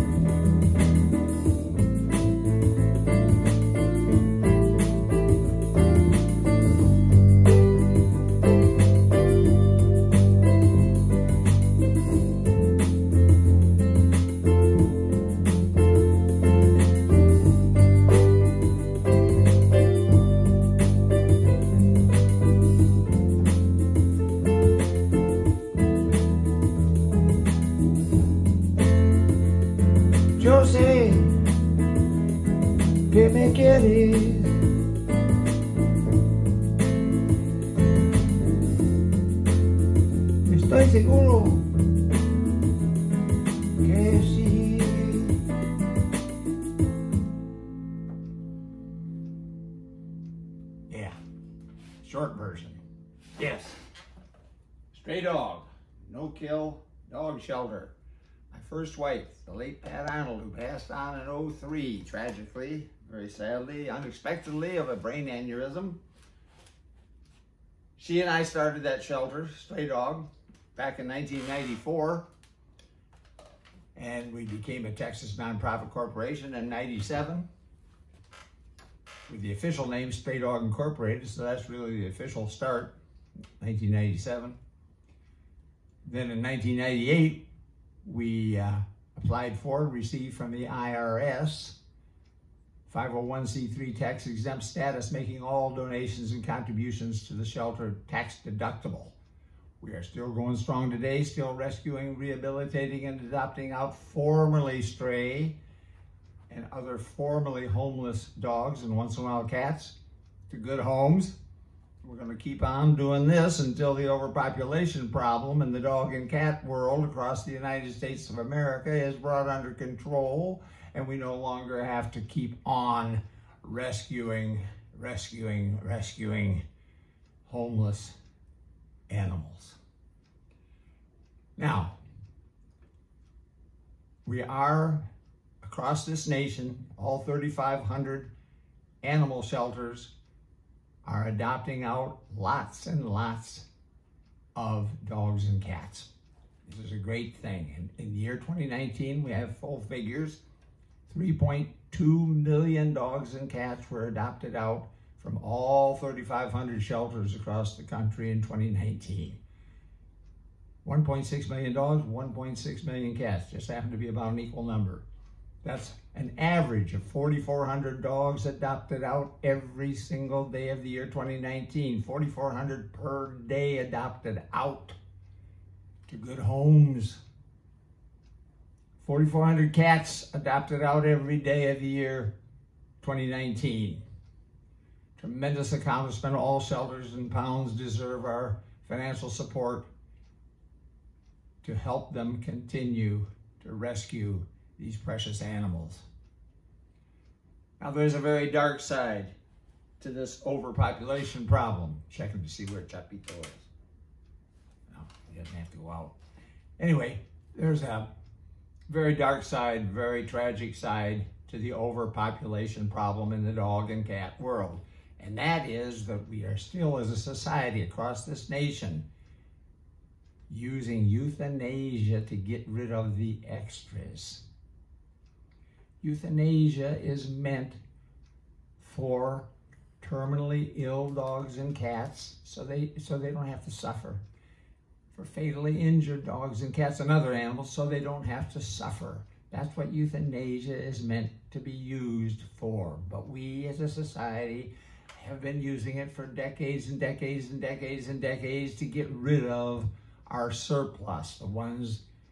Yo sé que me quieres. Estoy seguro que sí. Yeah, short version. Yes. Stray dog, no kill, dog shelter. First wife, the late Pat Arnold, who passed on in 03, tragically, very sadly, unexpectedly, of a brain aneurysm. She and I started that shelter, Stray Dog, back in 1994. And we became a Texas nonprofit corporation in 97 with the official name Stray Dog Incorporated. So that's really the official start, 1997. Then in 1998, we uh, applied for, received from the IRS 501c3 tax exempt status, making all donations and contributions to the shelter tax deductible. We are still going strong today, still rescuing, rehabilitating, and adopting out formerly stray and other formerly homeless dogs and once in a while cats to good homes. We're going to keep on doing this until the overpopulation problem in the dog and cat world across the United States of America is brought under control and we no longer have to keep on rescuing, rescuing, rescuing homeless animals. Now, we are across this nation, all 3,500 animal shelters are adopting out lots and lots of dogs and cats. This is a great thing. In, in the year 2019, we have full figures. 3.2 million dogs and cats were adopted out from all 3,500 shelters across the country in 2019. 1.6 million dogs, 1.6 million cats, just happen to be about an equal number. That's an average of 4,400 dogs adopted out every single day of the year 2019. 4,400 per day adopted out to good homes. 4,400 cats adopted out every day of the year 2019. Tremendous accomplishment. All shelters and pounds deserve our financial support to help them continue to rescue these precious animals. Now there's a very dark side to this overpopulation problem. Checking to see where Chapito is. No, he doesn't have to go out. Anyway, there's a very dark side, very tragic side to the overpopulation problem in the dog and cat world. And that is that we are still, as a society across this nation, using euthanasia to get rid of the extras. Euthanasia is meant for terminally ill dogs and cats so they so they don't have to suffer. For fatally injured dogs and cats and other animals so they don't have to suffer. That's what euthanasia is meant to be used for. But we as a society have been using it for decades and decades and decades and decades to get rid of our surplus, the ones